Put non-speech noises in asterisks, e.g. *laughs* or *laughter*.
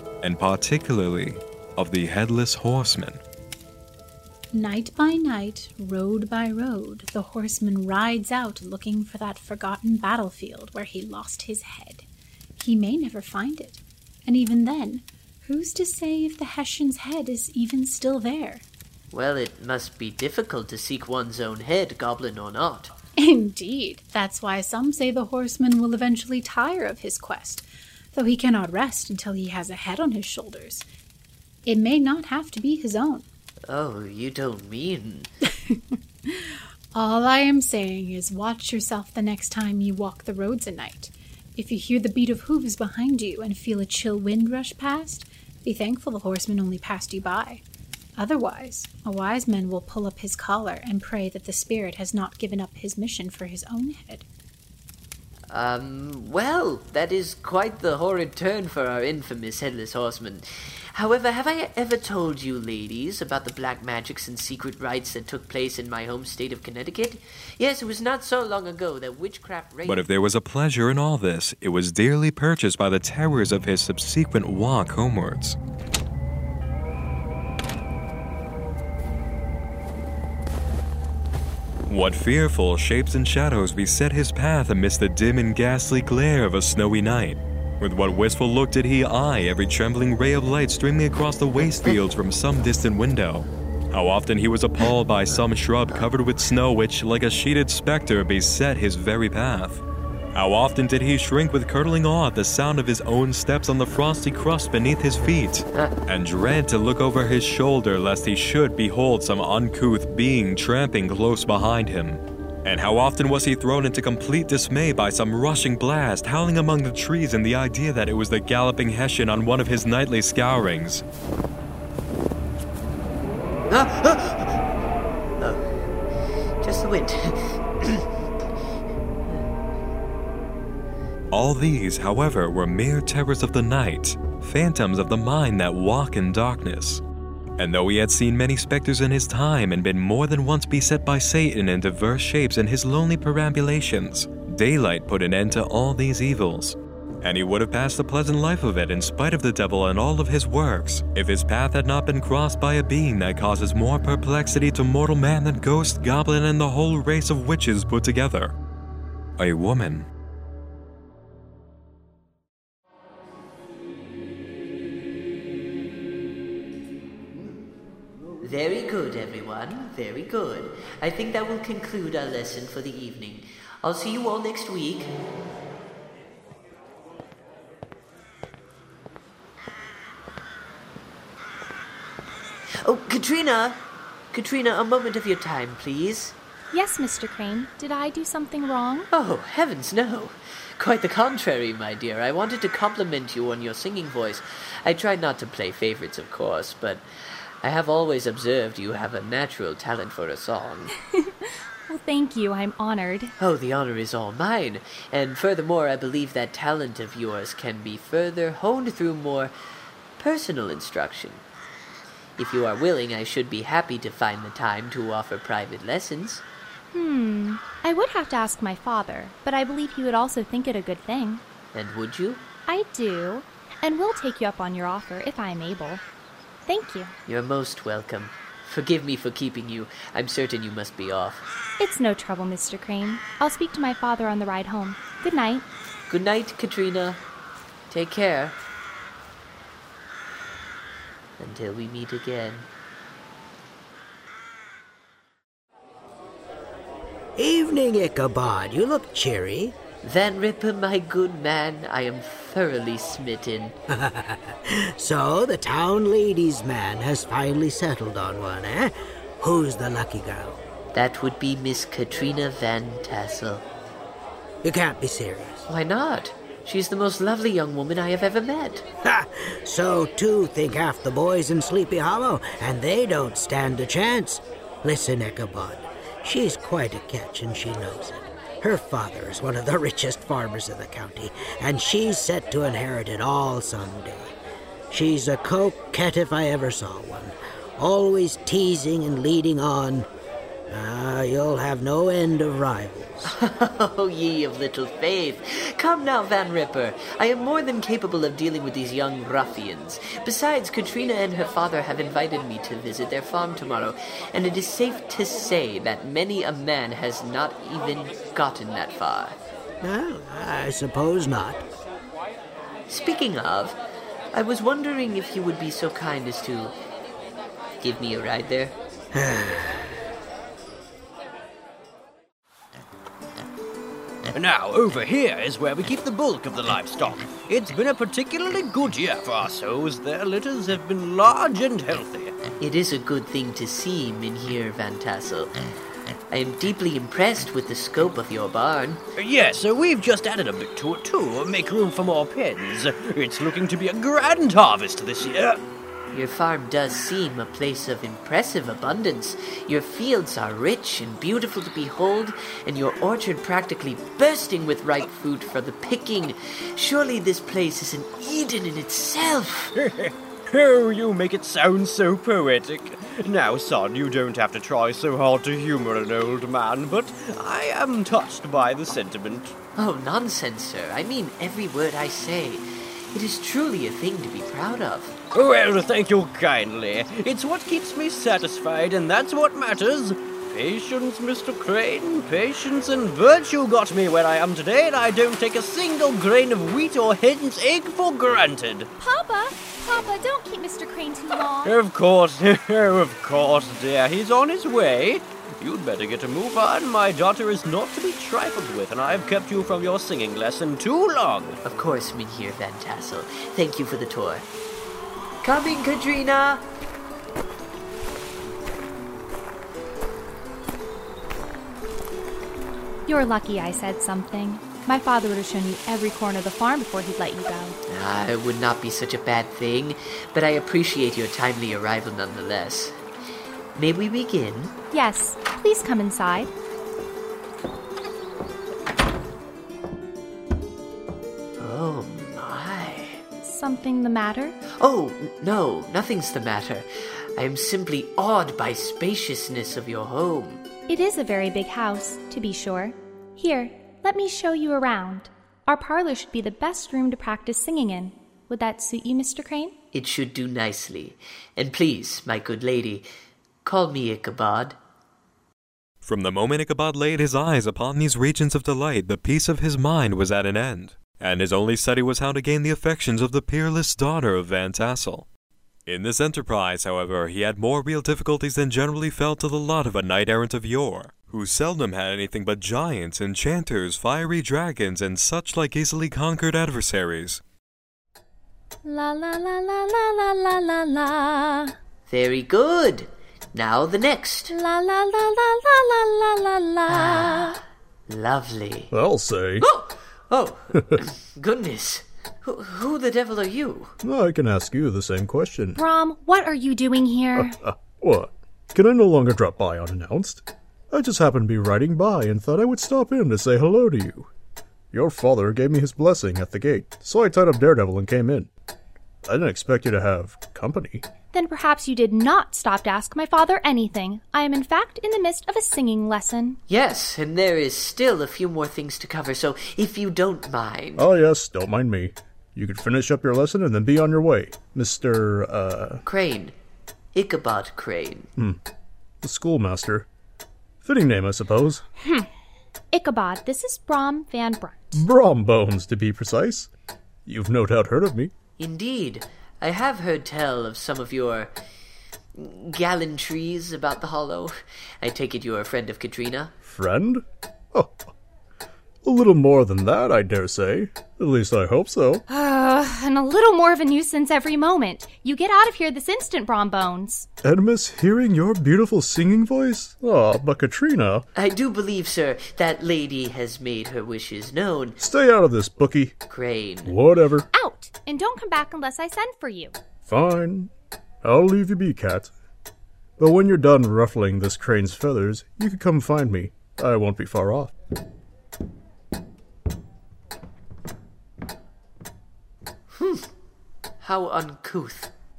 and particularly of the headless horseman. Night by night, road by road, the horseman rides out looking for that forgotten battlefield where he lost his head. He may never find it, and even then, who's to say if the Hessian's head is even still there? Well, it must be difficult to seek one's own head, goblin or not. Indeed, that's why some say the horseman will eventually tire of his quest, though he cannot rest until he has a head on his shoulders. It may not have to be his own. Oh, you don't mean. *laughs* All I am saying is watch yourself the next time you walk the roads at night. If you hear the beat of hooves behind you and feel a chill wind rush past, be thankful the horseman only passed you by. Otherwise, a wise man will pull up his collar and pray that the spirit has not given up his mission for his own head. Um, well, that is quite the horrid turn for our infamous headless horseman. However, have I ever told you, ladies, about the black magics and secret rites that took place in my home state of Connecticut? Yes, it was not so long ago that witchcraft. But if there was a pleasure in all this, it was dearly purchased by the terrors of his subsequent walk homewards. What fearful shapes and shadows beset his path amidst the dim and ghastly glare of a snowy night? With what wistful look did he eye every trembling ray of light streaming across the waste fields from some distant window? How often he was appalled by some shrub covered with snow which, like a sheeted specter, beset his very path. How often did he shrink with curdling awe at the sound of his own steps on the frosty crust beneath his feet, and dread to look over his shoulder lest he should behold some uncouth being tramping close behind him. And how often was he thrown into complete dismay by some rushing blast howling among the trees and the idea that it was the galloping Hessian on one of his nightly scourings. Ah, ah. Oh, just the wind. *clears throat* All these, however, were mere terrors of the night, phantoms of the mind that walk in darkness. And though he had seen many specters in his time and been more than once beset by Satan in diverse shapes in his lonely perambulations, daylight put an end to all these evils. And he would have passed a pleasant life of it in spite of the devil and all of his works, if his path had not been crossed by a being that causes more perplexity to mortal man than ghost, goblin, and the whole race of witches put together. A woman. Very good, everyone. Very good. I think that will conclude our lesson for the evening. I'll see you all next week. Oh, Katrina! Katrina, a moment of your time, please. Yes, Mr. Crane. Did I do something wrong? Oh, heavens, no. Quite the contrary, my dear. I wanted to compliment you on your singing voice. I tried not to play favorites, of course, but I have always observed you have a natural talent for a song. *laughs* Well, thank you. I'm honored. Oh, the honor is all mine. And furthermore, I believe that talent of yours can be further honed through more personal instruction. If you are willing, I should be happy to find the time to offer private lessons. Hmm. I would have to ask my father, but I believe he would also think it a good thing. And would you? I do, and we'll take you up on your offer if I am able. Thank you. You're most welcome. Forgive me for keeping you. I'm certain you must be off. It's no trouble, Mr. Crane. I'll speak to my father on the ride home. Good night. Good night, Katrina. Take care. Until we meet again. Evening, Ichabod. You look cheery. Van Ripper, my good man, I am thoroughly smitten. *laughs* So the town ladies' man has finally settled on one, eh? Who's the lucky girl? That would be Miss Katrina Van Tassel. You can't be serious. Why not? She's the most lovely young woman I have ever met. Ha! So too think half the boys in Sleepy Hollow, and they don't stand a chance. Listen, Ichabod, she's quite a catch, and she knows it. Her father is one of the richest farmers in the county, and she's set to inherit it all someday. She's a coquette if I ever saw one, always teasing and leading on. Ah, you'll have no end of rivals. *laughs* Oh, ye of little faith. Come now, Van Ripper. I am more than capable of dealing with these young ruffians. Besides, Katrina and her father have invited me to visit their farm tomorrow, and it is safe to say that many a man has not even gotten that far. Well, I suppose not. Speaking of, I was wondering if you would be so kind as to give me a ride there. *sighs* *laughs* Now, over here is where we keep the bulk of the livestock. It's been a particularly good year for our sows. Their litters have been large and healthy. It is a good thing to see, Mynheer Van Tassel. I am deeply impressed with the scope of your barn. Yes, so we've just added a bit to it too, make room for more pens. It's looking to be a grand harvest this year. Your farm does seem a place of impressive abundance. Your fields are rich and beautiful to behold, and your orchard practically bursting with ripe fruit for the picking. Surely this place is an Eden in itself. *laughs* oh, you make it sound so poetic. Now, son, you don't have to try so hard to humor an old man, but I am touched by the sentiment. Oh, nonsense, sir. I mean every word I say. It is truly a thing to be proud of. Well, thank you kindly. It's what keeps me satisfied, and that's what matters. Patience, Mr. Crane. Patience and virtue got me where I am today, and I don't take a single grain of wheat or hen's egg for granted. Papa! Papa, don't keep Mr. Crane too long. Of course, *laughs* of course, dear. He's on his way. You'd better get a move on. My daughter is not to be trifled with, and I've kept you from your singing lesson too long. Of course, Mynheer Van Tassel. Thank you for the tour. Coming, Katrina! You're lucky I said something. My father would have shown you every corner of the farm before he'd let you go. Ah, it would not be such a bad thing, but I appreciate your timely arrival nonetheless. May we begin? Yes, please come inside. Something the matter? Oh, no, nothing's the matter. I am simply awed by spaciousness of your home. It is a very big house, to be sure. Here, let me show you around. Our parlor should be the best room to practice singing in. Would that suit you, Mr. Crane? It should do nicely. And please, my good lady, call me Ichabod. From the moment Ichabod laid his eyes upon these regions of delight, the peace of his mind was at an end, and his only study was how to gain the affections of the peerless daughter of Van Tassel. In this enterprise, however, he had more real difficulties than generally fell to the lot of a knight errant of yore, who seldom had anything but giants, enchanters, fiery dragons, and such like easily conquered adversaries. La la la la la la la la la. Very good. Now the next. La la la la la la la la la. Lovely. I'll say. Oh, goodness. Who, who the devil are you? Well, I can ask you the same question. Brom, what are you doing here? Uh, *laughs* what? Can I no longer drop by unannounced? I just happened to be riding by and thought I would stop in to say hello to you. Your father gave me his blessing at the gate, so I tied up Daredevil and came in. I didn't expect you to have company. Then perhaps you did not stop to ask my father anything. I am in fact in the midst of a singing lesson. Yes, and there is still a few more things to cover, so if you don't mind. Oh, yes, don't mind me. You could finish up your lesson and then be on your way. Mr. Uh. Crane. Ichabod Crane. Hmm. The schoolmaster. Fitting name, I suppose. Hmm. Ichabod, this is Brom Van Brunt. Brom Bones, to be precise. You've no doubt heard of me. Indeed. I have heard tell of some of your gallantries about the Hollow. I take it you're a friend of Katrina? Friend? Oh. A little more than that, I dare say. At least I hope so. Uh, and a little more of a nuisance every moment. You get out of here this instant, Brom Bones. And miss hearing your beautiful singing voice? Ah, but Katrina. I do believe, sir, that lady has made her wishes known. Stay out of this, bookie. Crane. Whatever. Out! And don't come back unless I send for you. Fine. I'll leave you be, cat. But when you're done ruffling this crane's feathers, you can come find me. I won't be far off. How uncouth.